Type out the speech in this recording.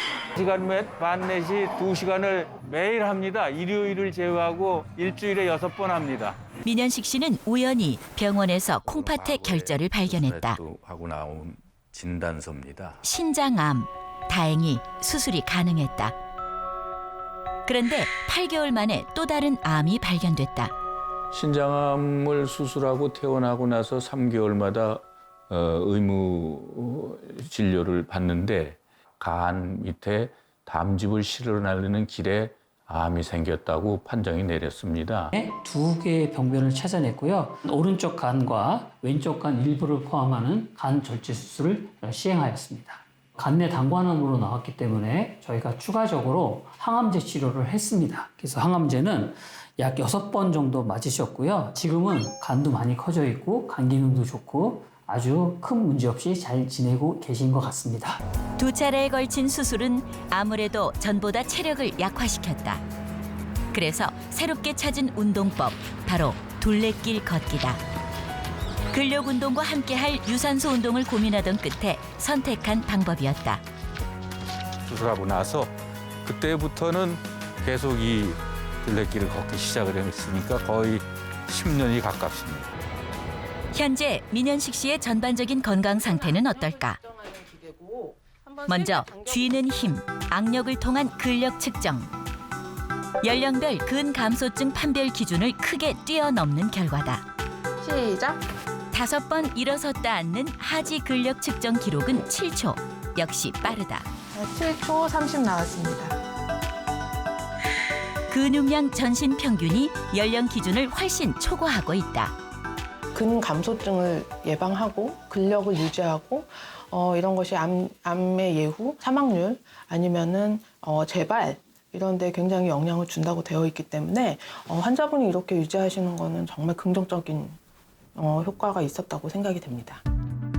시간 몇, 반 내시 두 시간을 매일 합니다. 일요일을 제외하고 일주일에 여섯 번 합니다. 민현식 씨는 우연히 병원에서 콩팥의 결절을 발견했다. 하고 나온 진단서입니다. 신장암. 다행히 수술이 가능했다. 그런데 8개월 만에 또 다른 암이 발견됐다. 신장암을 수술하고 퇴원하고 나서 3개월마다 어, 의무 진료를 받는데 간 밑에 담즙을 실어 날리는 길에 암이 생겼다고 판정이 내렸습니다. 두 개의 병변을 찾아냈고요. 오른쪽 간과 왼쪽 간 일부를 포함하는 간 절제 수술을 시행하였습니다. 간내 당관암으로 나왔기 때문에 저희가 추가적으로 항암제 치료를 했습니다. 그래서 항암제는 약 6번 정도 맞으셨고요. 지금은 간도 많이 커져 있고 간 기능도 좋고 아주 큰 문제 없이 잘 지내고 계신 것 같습니다. 두 차례에 걸친 수술은 아무래도 전보다 체력을 약화시켰다. 그래서 새롭게 찾은 운동법, 바로 둘레길 걷기다. 근력 운동과 함께할 유산소 운동을 고민하던 끝에 선택한 방법이었다. 수술하고 나서 그때부터는 계속 이 둘레길을 걷기 시작을 했으니까 거의 10년이 가깝습니다. 현재 민현식 씨의 전반적인 건강 상태는 어떨까? 먼저 쥐는 힘, 악력을 통한 근력 측정. 연령별 근감소증 판별 기준을 크게 뛰어넘는 결과다. 시작. 다섯 번 일어섰다 앉는 하지 근력 측정 기록은 7초. 역시 빠르다. 7초 30 나왔습니다. 근육량 전신 평균이 연령 기준을 훨씬 초과하고 있다. 근 감소증을 예방하고 근력을 유지하고 어, 이런 것이 암, 암의 예후, 사망률 아니면은 어, 재발 이런 데 굉장히 영향을 준다고 되어 있기 때문에 어, 환자분이 이렇게 유지하시는 거는 정말 긍정적인 어, 효과가 있었다고 생각이 됩니다.